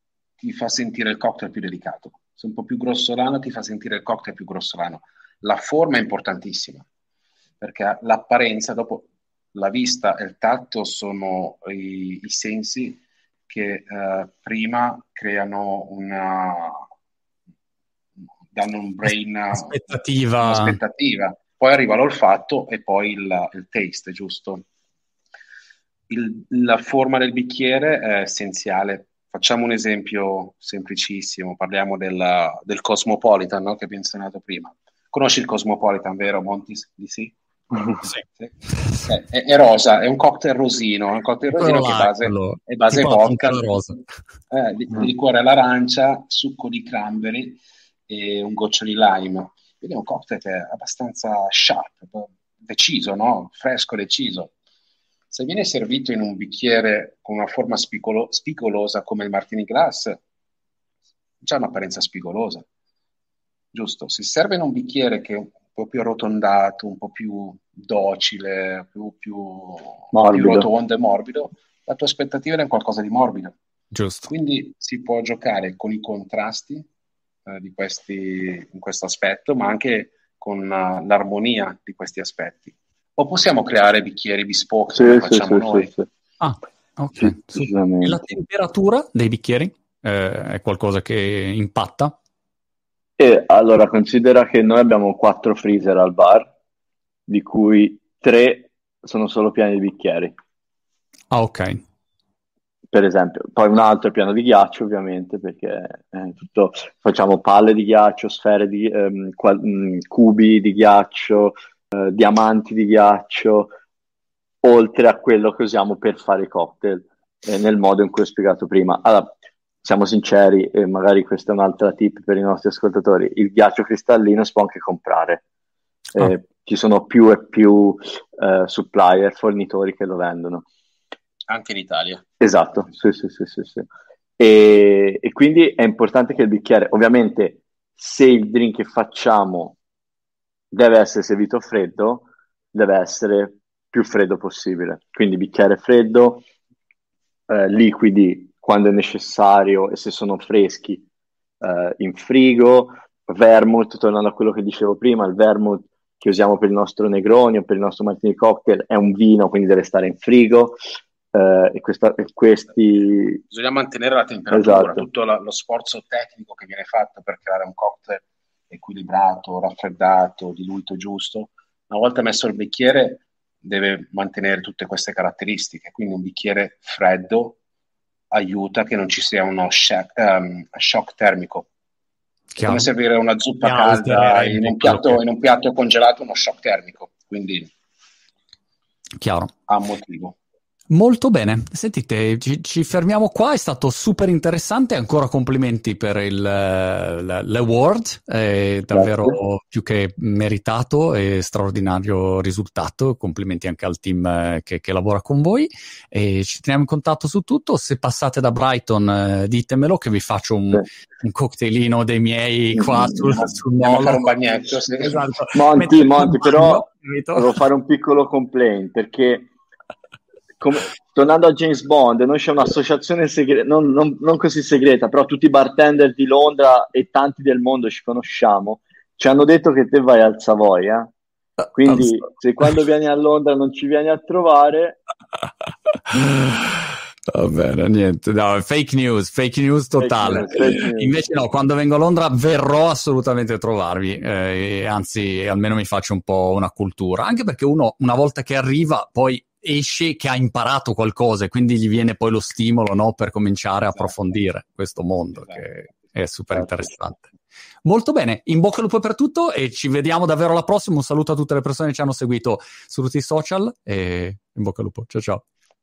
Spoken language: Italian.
ti fa sentire il cocktail più delicato. Se è un po' più grossolano, ti fa sentire il cocktail più grossolano. La forma è importantissima perché l'apparenza dopo la vista e il tatto sono i, i sensi che eh, prima creano una danno un brain aspettativa. aspettativa. Poi arriva l'olfatto e poi il, il taste, giusto? Il, la forma del bicchiere è essenziale. Facciamo un esempio semplicissimo, parliamo della, del Cosmopolitan no? che abbiamo menzionato prima. Conosci il Cosmopolitan, vero Montis? Di sì? Sì. È, è, è, rosa, è un cocktail rosino, un cocktail rosino che è base, è base vodka, eh, li, mm. liquore all'arancia, succo di cranberry e un goccio di lime. Quindi è un cocktail che è abbastanza sharp, deciso, no? fresco, deciso. Se viene servito in un bicchiere con una forma spicolo- spigolosa come il martini glass, già un'apparenza spigolosa, giusto? Se serve in un bicchiere che po' più arrotondato, un po' più docile, più, più, più rotondo e morbido, la tua aspettativa è qualcosa di morbido. Giusto. Quindi si può giocare con i contrasti eh, di questi, in questo aspetto, ma anche con uh, l'armonia di questi aspetti. O possiamo creare bicchieri bespoke sì, come sì, facciamo sì, noi. Sì, ah, ok. La temperatura dei bicchieri eh, è qualcosa che impatta? E allora considera che noi abbiamo quattro freezer al bar, di cui tre sono solo pieni di bicchieri. Ah, ok per esempio. Poi un altro piano di ghiaccio, ovviamente, perché tutto, facciamo palle di ghiaccio, sfere di ehm, qual- mh, cubi di ghiaccio, eh, diamanti di ghiaccio, oltre a quello che usiamo per fare i cocktail, eh, nel modo in cui ho spiegato prima. Allora, siamo sinceri, e magari questa è un'altra tip per i nostri ascoltatori, il ghiaccio cristallino si può anche comprare. Ah. Eh, ci sono più e più eh, supplier, fornitori che lo vendono anche in Italia. Esatto, sì, sì, sì, sì, sì. E, e, quindi è importante che il bicchiere, ovviamente, se il drink che facciamo deve essere servito freddo, deve essere più freddo possibile. Quindi bicchiere freddo, eh, liquidi quando è necessario e se sono freschi eh, in frigo, vermouth, tornando a quello che dicevo prima, il vermouth che usiamo per il nostro Negroni o per il nostro Martini Cocktail è un vino, quindi deve stare in frigo eh, e, questa, e, questi... Bisogna mantenere la temperatura, esatto. tutto la, lo sforzo tecnico che viene fatto per creare un cocktail equilibrato, raffreddato, diluito giusto. Una volta messo il bicchiere deve mantenere tutte queste caratteristiche, quindi un bicchiere freddo aiuta che non ci sia uno shock, um, shock termico. È come servire una zuppa Chiaro, calda in un, piatto, in un piatto congelato, uno shock termico, quindi Chiaro. ha motivo. Molto bene, sentite, ci, ci, fermiamo qua, è stato super interessante, ancora complimenti per il, l'award, è davvero Grazie. più che meritato e straordinario risultato, complimenti anche al team eh, che, che, lavora con voi e ci teniamo in contatto su tutto, se passate da Brighton eh, ditemelo che vi faccio un, un cocktailino dei miei qua mm-hmm. sul, sul molo. fare un bagnetto, sì. esatto. Monti, Monti, però devo fare un piccolo complaint perché come, tornando a James Bond, noi c'è un'associazione segreta, non, non, non, così segreta, però tutti i bartender di Londra e tanti del mondo ci conosciamo. Ci hanno detto che te vai al Savoia. Eh? Quindi, se quando vieni a Londra non ci vieni a trovare. Va bene, niente, no, fake news, fake news totale. Fake news, fake news. Invece no, quando vengo a Londra verrò assolutamente a trovarvi, eh, anzi almeno mi faccio un po' una cultura, anche perché uno una volta che arriva poi esce che ha imparato qualcosa e quindi gli viene poi lo stimolo no, per cominciare a esatto. approfondire questo mondo esatto. che è super esatto. interessante. Molto bene, in bocca al lupo per tutto e ci vediamo davvero alla prossima. Un saluto a tutte le persone che ci hanno seguito su tutti i social e in bocca al lupo. Ciao ciao.